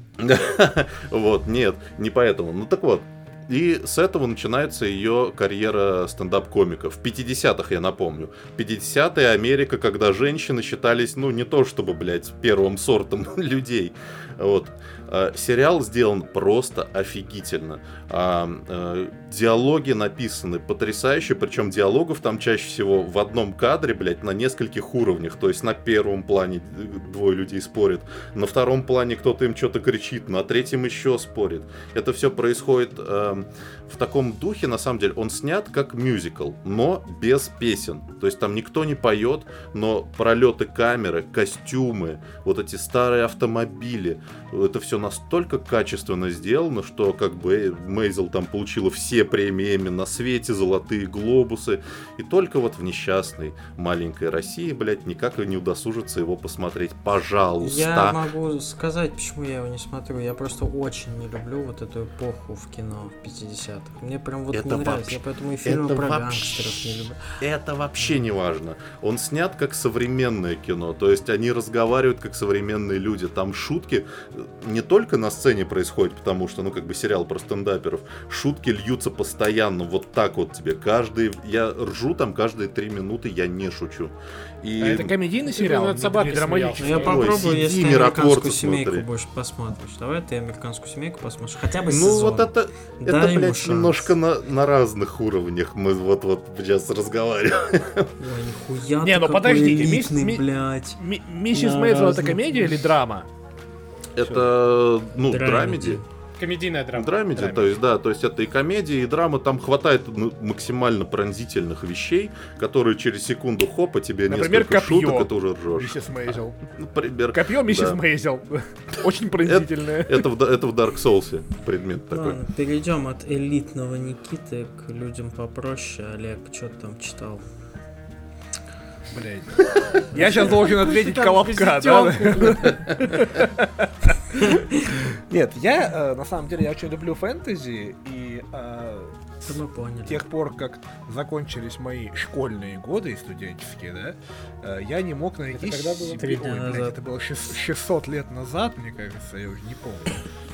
Вот, нет, не поэтому. Ну так вот. И с этого начинается ее карьера стендап-комика. В 50-х, я напомню. 50-е Америка, когда женщины считались, ну, не то чтобы, блядь, первым сортом людей. Вот. А, Сериал сделан просто офигительно. А, э, диалоги написаны потрясающе, причем диалогов там чаще всего в одном кадре, блядь, на нескольких уровнях. То есть на первом плане э, двое людей спорят, на втором плане кто-то им что-то кричит, на третьем еще спорит. Это все происходит эм, в таком духе, на самом деле, он снят как мюзикл, но без песен. То есть там никто не поет, но пролеты камеры, костюмы, вот эти старые автомобили, это все настолько качественно сделано, что как бы Мейзел там получила все премии Эмми на свете, золотые глобусы, и только вот в несчастной маленькой России, блядь, никак не удосужится его посмотреть. Пожалуйста. Я могу сказать, почему я его не смотрю. Я просто очень не люблю вот эту эпоху в кино в 50-х. Мне прям вот Это не нравится. вообще- Я поэтому и фильмы это про вообще- гангстеров не люблю. Это вообще не важно. Он снят как современное кино. То есть они разговаривают как современные люди. Там шутки не только на сцене происходят, потому что, ну, как бы сериал про стендаперов. Шутки льются постоянно. Вот так вот тебе. Каждый... Я ржу там каждые три минуты, я не шучу. И... А это комедийный сериал, собакой не драматический. Ну, я Ой, попробую, сиди, если ты американскую семейку смотри. больше посмотришь. Давай ты американскую семейку посмотришь. Хотя бы Ну сезон. вот это, это, Дай ему блядь, шанс. немножко на, на разных уровнях мы вот-вот сейчас разговариваем. Ой, нихуя Не, ну какой подождите, элитный, мисс- ми- блядь. Ми- Миссис Мейзел это комедия или драма? Это, ну, Драмеди. драмеди. Комедийная драма. Драмеди, то есть, да, то есть это и комедия, и драма, там хватает ну, максимально пронзительных вещей, которые через секунду хопа тебе Например, несколько копье. шуток, это уже ржешь. Миссис Мейзел. Например, Копье миссис Да. Мейзел. Очень пронзительное. это в, это в Dark Souls предмет такой. Ладно, перейдем от элитного Никиты к людям попроще. Олег, что ты там читал? Блядь. Я сейчас должен ответить Колобка, да? Нет, я э, на самом деле я очень люблю фэнтези и э, Это с тех пор, как закончились мои школьные годы и студенческие, да, э, я не мог найти когда было? Ой, блядь, это было шест- 600 лет назад, мне кажется, я уже не помню.